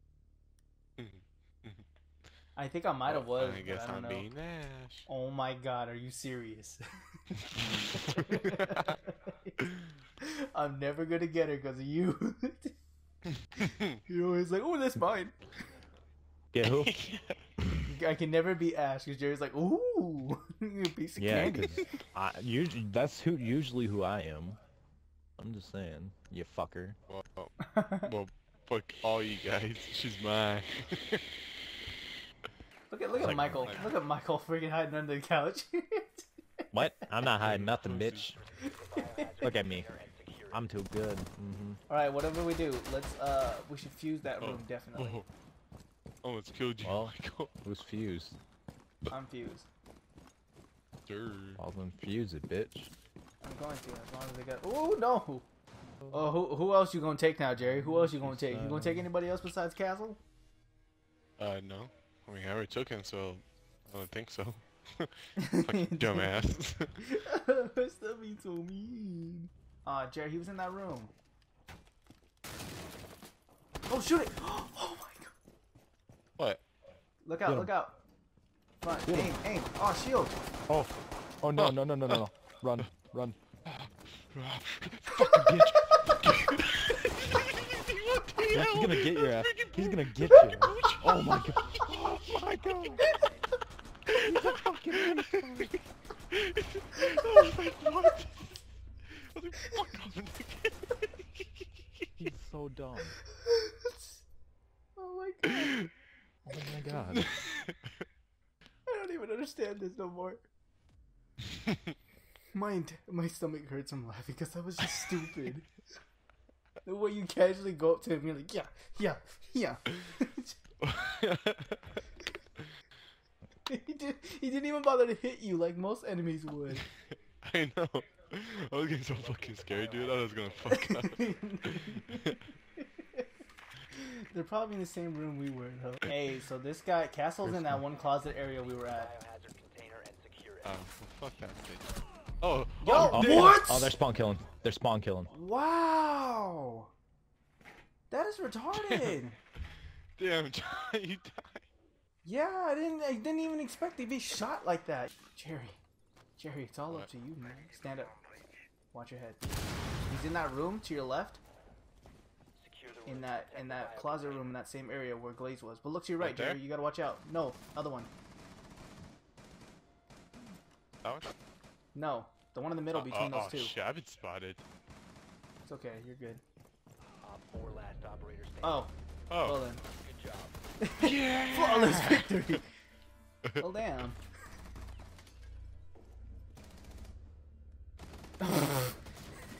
Mm-hmm. Mm-hmm. I think I might have oh, was. I guess I don't I'm know. being Ash. Oh my god, are you serious? I'm never gonna get her because of you. You're always like, oh, that's fine. Get who? I can never be Ash because Jerry's like, ooh, you piece of Yeah, candy. because I usually that's who usually who I am. I'm just saying, you fucker. well, well, fuck all you guys. She's mine. look at look at Like- Michael. like- Look at Michael freaking hiding under the couch. What? I'm not hiding nothing, bitch. Look at me. I'm too good. hmm All right, whatever we do, let's uh, we should fuse that Oh, room definitely. Oh, it's killed you, Well. Michael. Who's fused? I'm fused. Sir. I'll infuse it, bitch. I'm going to as long as they got. Oh no! Oh, who who else you gonna take now, Jerry? Who else you gonna take? You gonna take anybody else besides Castle? Uh, no. I mean, I already took him, so I don't think so. Fucking dumbass. Stop being so mean. Uh, Jerry, he was in that room. Oh, shoot it! Oh my god! what? Look out! Get. Look out! Front, Get aim, aim! Oh, shield! Oh, oh no, no, no, no, no, no. Run, run. Fucking bitch. He's gonna get your ass. He's gonna get you. Oh my god. Oh my god. He's a fucking retard. oh my god. Fuck off. He's so dumb. oh my god! Oh my god. I don't even understand this no more. My my stomach hurts from laughing because that was just stupid. the way you casually go up to him, you're like, yeah, yeah, yeah. he did. He didn't even bother to hit you like most enemies would. I know. I was getting so fucking scared, dude. I was gonna fuck up. They're probably in the same room we were though. Hey, so this guy Castle's in that one closet area we were at. Oh, well, fuck that bitch. Oh, Yo, oh, what? Oh, they're spawn killing. They're spawn killing. Wow, that is retarded. Damn, John, you died. Yeah, I didn't. I didn't even expect to be shot like that. Jerry, Jerry, it's all up to you, man. Stand up. Watch your head. He's in that room to your left. In that in that closet room in that same area where Glaz was. But look to your right, Right? Jerry. You gotta watch out. No, other one. That one? No, the one in the middle Oh, between oh, those oh, two. shit, I've been spotted. It's okay. You're good. Uh, four last operators standing. Oh, oh. well Oh, then. Good job. yeah. Flawless victory. well, damn.